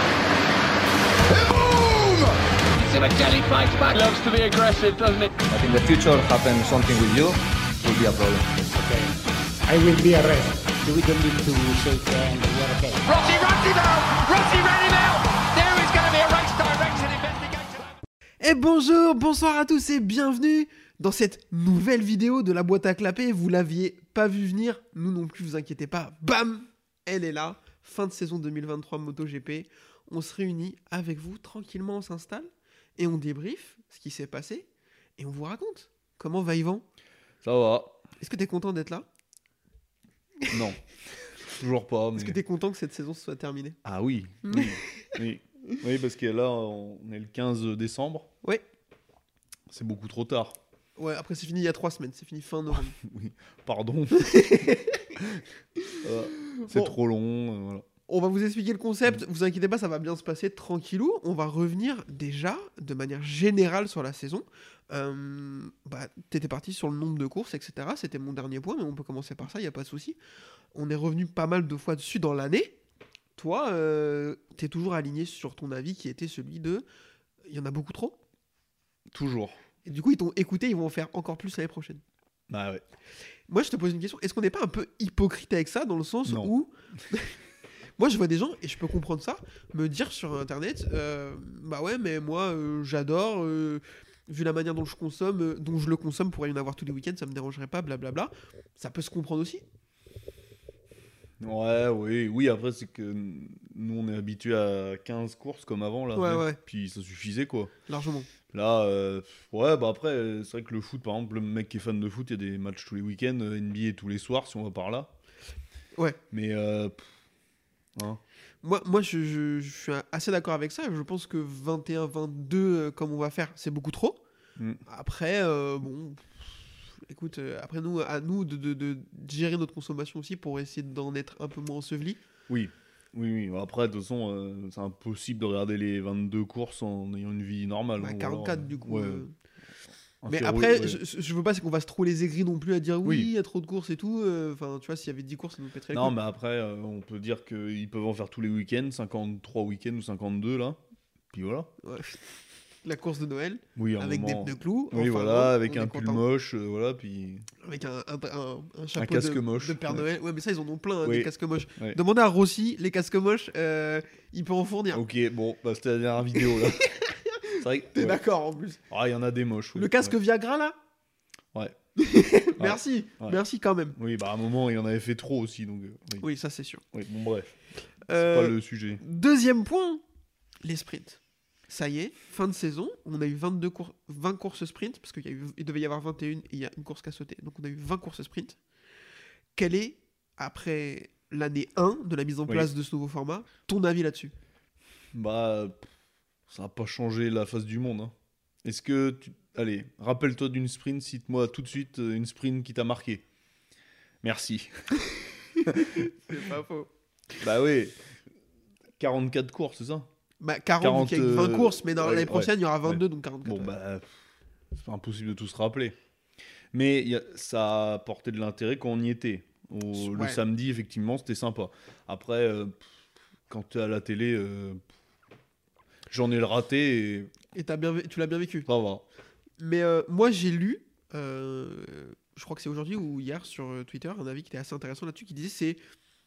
Loves to be aggressive, doesn't it? But in the future, happen something with you, it will be a problem. I will be arrested. We don't need to shake hands. We are okay. Rossi runs him out! Rossi ran him out! There is going to be a race direction investigation. Et Eh, bonjour, bonsoir à tous et bienvenue dans cette nouvelle vidéo de la boîte à clapper. Vous l'aviez pas vu venir, nous non plus, vous inquiétez pas. Bam Elle est là, fin de saison 2023 MotoGP. On se réunit avec vous tranquillement, on s'installe et on débrief ce qui s'est passé et on vous raconte comment va Yvan. Ça va. Est-ce que t'es content d'être là Non. Toujours pas. Est-ce mais- que t'es content que cette saison soit terminée Ah oui. Mm. Oui. oui. Oui, parce que là, on est le 15 décembre. Ouais. C'est beaucoup trop tard. Ouais, après c'est fini il y a trois semaines, c'est fini fin novembre. Pardon. Euh, c'est Bon. trop long. euh, voilà. On va vous expliquer le concept, vous inquiétez pas, ça va bien se passer tranquillou. On va revenir déjà de manière générale sur la saison. Euh, bah, T'étais parti sur le nombre de courses, etc. C'était mon dernier point, mais on peut commencer par ça, il n'y a pas de souci. On est revenu pas mal de fois dessus dans l'année. Toi, euh, t'es toujours aligné sur ton avis qui était celui de il y en a beaucoup trop. Toujours. Et du coup, ils t'ont écouté, ils vont en faire encore plus l'année prochaine. Bah ouais. Moi, je te pose une question. Est-ce qu'on n'est pas un peu hypocrite avec ça dans le sens Non. où. moi, je vois des gens, et je peux comprendre ça, me dire sur Internet euh, Bah ouais, mais moi, euh, j'adore. euh, vu la manière dont je consomme, euh, dont je le consomme pour aller en avoir tous les week-ends, ça me dérangerait pas, blablabla. Ça peut se comprendre aussi. Ouais, oui, oui. Après, c'est que nous, on est habitué à 15 courses comme avant. Là, Ouais, ouais. Puis ça suffisait, quoi. Largement. Là, euh, ouais, bah après, euh, c'est vrai que le foot, par exemple, le mec qui est fan de foot, il y a des matchs tous les week-ends, euh, NBA tous les soirs, si on va par là. Ouais. Mais, euh, pff, hein. Moi, moi je, je- je suis assez d'accord avec ça. Je pense que 21, 22, euh, comme on va faire, c'est beaucoup trop. Mm. Après, euh, bon, pff, écoute, euh, après nous, à nous de, de- de gérer notre consommation aussi pour essayer d'en être un peu moins enseveli. oui. Oui, oui. Bah Après, de toute façon, euh, c'est impossible de regarder les 22 courses en ayant une vie normale. à hein, ou alors, 44 euh, Bah, du coup. ouais, euh. un Mais ferro- après, ouais. je, je veux pas, c'est qu'on va se trop les aigris non plus à dire oui, Oui. il y a trop de courses et tout. euh, Enfin, tu vois, s'il y avait 10 courses, ça nous pèterait le Non, cul. mais après, euh, on peut dire qu'ils peuvent en faire tous les week-ends, 53 week-ends ou 52, là. Puis voilà. Ouais. La course de Noël, Oui, à un avec moment- des pneus clous. Oui, enfin, voilà, bon, avec on un est pull content. moche, euh, voilà, puis... Avec un, un- un- un chapeau casque de, moche, de Père ouais. Noël. Ouais, mais ça, ils en ont plein, hein, Oui. des casques moches. Ouais. Demandez à Rossi, les casques moches, euh, il peut en fournir. Ok, bon, bah, c'était la dernière vidéo là. C'est vrai que. T'es ouais. d'accord en plus. Ah, il y en a des moches. oui. Le casque Ouais. Viagra là Ouais. Merci, Ouais. merci quand même. Oui, bah à un moment, il y en avait fait trop aussi, donc. euh, Oui, Oui, ça c'est sûr. Oui, bon, bref. Euh, Pas le sujet. Deuxième point, les sprints. Ça y est, fin de saison, on a eu 22 cour- 20 courses sprint, parce qu'il y a eu- il devait y avoir 21 et il y a une course qui a sauté, donc on a eu 20 courses sprint. Quel est, après l'année 1 de la mise en Oui. place de ce nouveau format, ton avis là-dessus Bah, euh, pff, ça n'a pas changé la face du monde. hein. Est-ce que. Tu... Allez, rappelle-toi d'une sprint, cite-moi tout de suite euh, une sprint qui t'a marqué. Merci. C'est pas faux. bah, oui. 44 courses, c'est ça Bah, 40, 40, vu qu'il y a eu 20 euh, courses, mais dans ouais, l'année prochaine, il y aura ouais. 22, donc 44. Bon, ouais. bah, pff, c'est impossible de tout se rappeler. Mais il y a- ça a apporté de l'intérêt quand on y était. Au- Le Ouais. samedi, effectivement, c'était sympa. Après, euh, pff, quand tu es à la télé, euh, pff, j'en ai le raté et Et t'as bien, vé- tu l'as bien vécu. ça va. Mais euh, moi, j'ai lu, euh, je crois que c'est aujourd'hui ou hier sur euh, Twitter, un avis qui était assez intéressant là-dessus, qui disait c'est